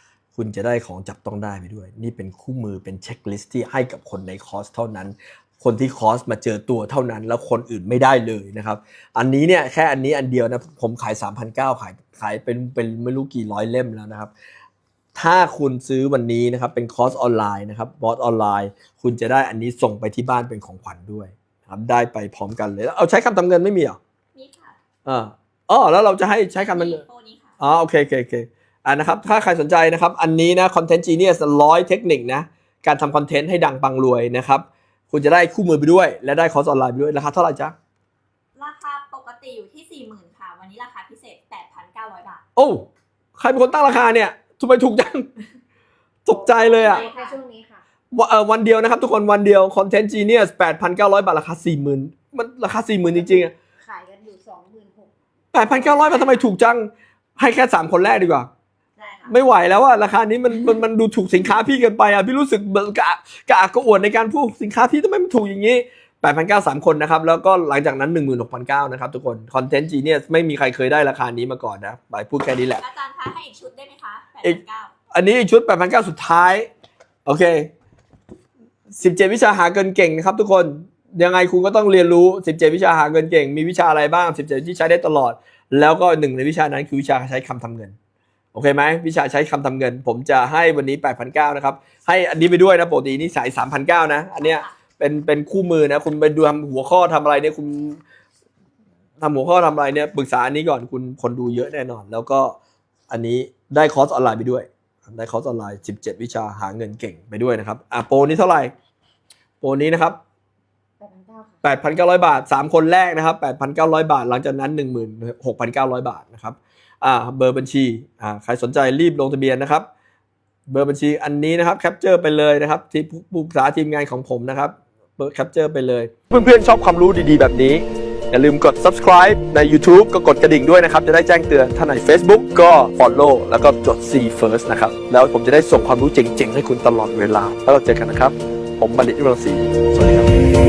คุณจะได้ของจับต้องได้ไปด้วย นี่เป็นคู่มือเป็นเช็คลิสต์ที่ให้กับคนในคอร์สเท่านั้น คนที่คอร์สมาเจอตัวเท่านั้น แล้วคนอื่นไม่ได้เลยนะครับ อันนี้เนี่ยแค่อันนี้อันเดียวนะผมขาย 3,900ขายขายเป็นเป็นไม่รู้กี่ร้อยเล่มแล้วนะครับถ้าคุณซื้อวันนี้นะครับเป็นคอร์สออนไลน์นะครับบอสออนไลน์ คุณจะได้อันนี้ส่งไปที่บ้านเป็นของขวัญด้วยนะครับได้ไปพร้อมกันเลยแล้วเอาใช้คำทำเงินไม่มีเหรอนี่ค่ะอ่าอ๋อแล้วเราจะให้ใช้คำทำเงินโปรนี้ค่ะอ๋อโอเคโอเคโอเค อ่านะครับถ้าใครสนใจนะครับ อันนี้นะ Content Genius ร้อยเทคนิคนะการทำคอนเทนต์ให้ดังปังรวยนะครับ คุณจะได้คู่มือไปด้วย และได้คอร์สออนไลน์ไปด้วย ราคาเท่าไหร่จ๊ะ ราคาปกติอยู่ที่ 40,000 ค่ะ วันนี้ราคาพิเศษ 8,900 บาท โอ้ ใครเป็นคนตั้งราคาเนี่ยทำไมถูกจัง ตกใจเลยอะ ในแค่ช่วงนี้ค่ะวันเอ่อวันเดียวนะครับ ทุกคนวันเดียว Content Genius 8,900 บาท ราคา 40,000 มันราคา 40,000 จริงๆอะขายกันอยู่สองหมื่นหก8,900 บาททำไมถูกจัง ให้แค่ 3 คนแรกดีกว่า ได้ค่ะไม่ไหวแล้วอะราคานี้มันมันมันดูถูกสินค้าพี่เกินไปอะพี่รู้สึกเหมือนกะกะอักกระอ่วนในการพูดสินค้าพี่ทำไมมันถูกอย่างนี้8,900สามคนนะครับ แล้วก็หลังจากนั้น 16,900นะครับทุกคน Content Genius ไม่มีใครเคยได้ราคานี้มาก่อนนะไปพูดแค่นี้แหละ อาจารย์คะให้อีกชุดได้ไหมคะอีก 8,900อันนี้อีกชุด 8,900 สุดท้าย โอเค 17 วิชาหาเงินเก่งนะครับทุกคนยังไงคุณก็ต้องเรียนรู้ 17 วิชาหาเงินเก่ง มีวิชาอะไรบ้าง 17 ที่ใช้ได้ตลอด แล้วก็หนึ่งในวิชานั้นคือวิชาใช้คำทำเงิน โอเคไหมวิชาใช้คำทำเงิน ผมจะให้วันนี้ 8,900นะครับ ให้อันนี้ไปด้วยนะปกตินี่สาย 3,900นะ อันเนี้ยเป็นเป็นคู่มือนะ คุณไปดูทำหัวข้อทำอะไรเนี่ยคุณทำหัวข้อทำอะไรเนี่ยปรึกษาอันนี้ก่อนคุณคนดูเยอะแน่นอน แล้วก็อันนี้ได้คอร์สออนไลน์ไปด้วยได้คอร์สออนไลน์ 17 วิชาหาเงินเก่งไปด้วยนะครับอะโปรนี้เท่าไหร่โปรนี้นะครับแปดพันเก้าค่ะ8,900 บาท 3 คนแรกนะครับ 8,900 บาท หลังจากนั้น 16,900 บาทนะครับ อ่าเบอร์บัญชีอ่าใครสนใจรีบลงทะเบียนนะครับ เบอร์บัญชีอันนี้นะครับแคปเจอร์ไปเลยนะครับ ที่ผู้ปรึกษาทีมงานของผมนะครับเบอร์แคปเจอร์ไปเลย เพื่อนๆชอบความรู้ดีๆ แบบนี้ อย่าลืมกด subscribe ใน YouTube ก็กดกระดิ่งด้วยนะครับ จะได้แจ้งเตือนถ้าใน Facebook ก็ follow แล้วก็จด see first นะครับ แล้วผมจะได้ส่งความรู้เจ๋งๆ ให้คุณตลอดเวลา แล้วเราเจอกันนะครับ ผมบัณฑิตวิรังศรีสวัสดีครั